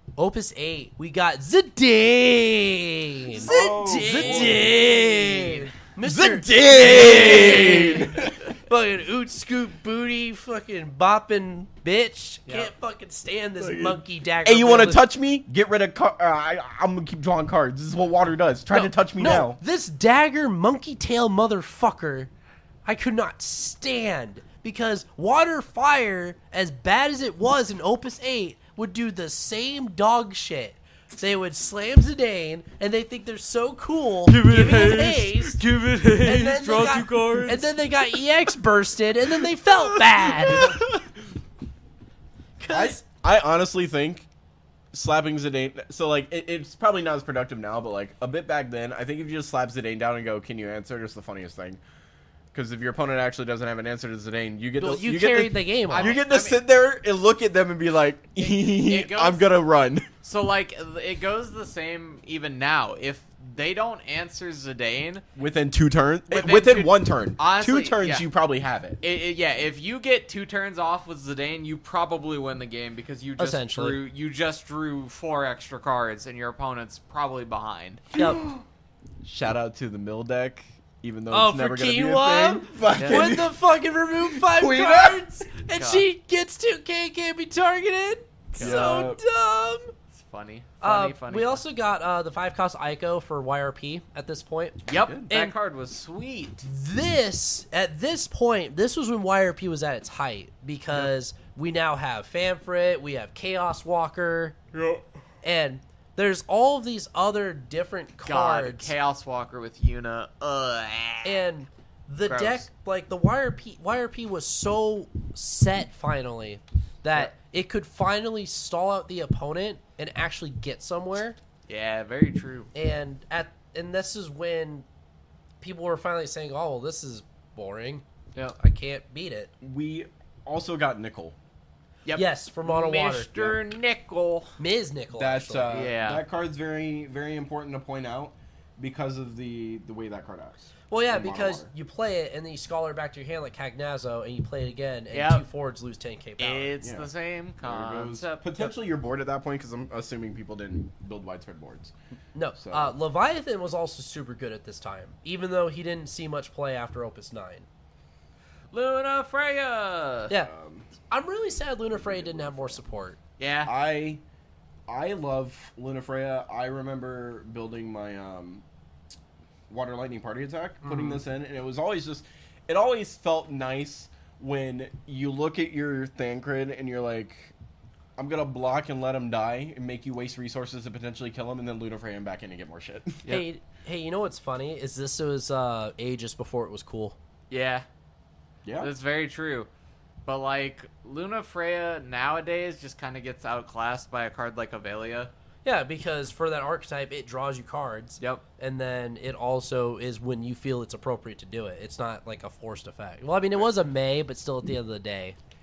Opus 8, we got Zidane! Oh, Zidane! Mr. Zidane! fucking oot scoop booty, fucking bopping bitch. Can't Yep. fucking stand this Fucking- monkey dagger. Hey, you want to building- touch me? Get rid of. Car- uh, I, I'm gonna keep drawing cards. This is what water does. Try No, to touch me no, now. This dagger monkey tail motherfucker, I could not stand because water fire, as bad as it was in Opus 8, would do the same dog shit. They would slam Zidane, and they think they're so cool. giving him haste, Give it and then, haste. they got, and then they got EX bursted, and then they felt bad. 'Cause- I honestly think slapping Zidane. So like, it, it's probably not as productive now, but like a bit back then, I think if you just slap Zidane down and go, "Can you answer?" It's the funniest thing. Because if your opponent actually doesn't have an answer to Zidane, you get Well, to, you, get to- carried the game on. You it. get to sit there and look at them and be like, it goes- "I'm gonna run." So like it goes the same even now. If they don't answer Zidane, Within two turns, Eh, within, Within two- one turn, Honestly, two turns, yeah. you probably have it. it, it- yeah, if you get two turns off with Zidane, you probably win the game because you just Essentially. drew you just drew four extra cards and your opponent's probably behind. Yep. Shout out to the mill deck, even though Oh, it's for never gonna be a Kiwa? thing. Fucking- With the fucking remove five Queen cards, and God. she gets 2K can't be targeted. So Yup. dumb. It's funny, Uh, funny, funny. we also got uh, the five cost Ico for YRP at this point. yep, that and- card was sweet. This at this point, this was when YRP was at its height because we now have Fanfrit, we have Chaos Walker, and there's all of these other different God, cards. Chaos Walker with Yuna. Ugh. and the Gross. deck like the YRP YRP was so set finally that it could finally stall out the opponent and actually get somewhere yeah, very true. and at and this is when people were finally saying oh well this is boring Yep. I can't beat it we also got nickel. yep. yes for mono water Mr. Nickel. Ms. Nickel That actually. uh, Yeah. that card's very very important to point out because of the the way that card acts. well yeah in mono because water. you play it and then you scholar back to your hand like Cagnazzo and you play it again and Yep. two forwards lose 10k power It's Yeah. the same There it goes. concept. Potentially you're bored at that point because I'm assuming people didn't build widespread boards. No, So- uh, Leviathan was also super good at this time, even though he didn't see much play after Opus Nine. Luna Freya. Yeah, Um, I'm really sad Luna Frey didn't have more support. Yeah. Uh, I I love Lunafreya. I remember building my um, Water Lightning Party Attack, putting this in, and it was always just it always felt nice when you look at your Thancred and you're like, I'm gonna block and let him die and make you waste resources to potentially kill him, and then Lunafreya him back in and get more shit. Yep. Hey, hey, you know what's funny is this was uh, ages before it was cool. Yeah. yeah, That's very true. But like Luna Freya nowadays just kind of gets outclassed by a card like Avelia. Yeah, because for that archetype, it draws you cards. Yep. And then it also is when you feel it's appropriate to do it. It's not like a forced effect. Well, I mean, it was a May, but still at the end of the day.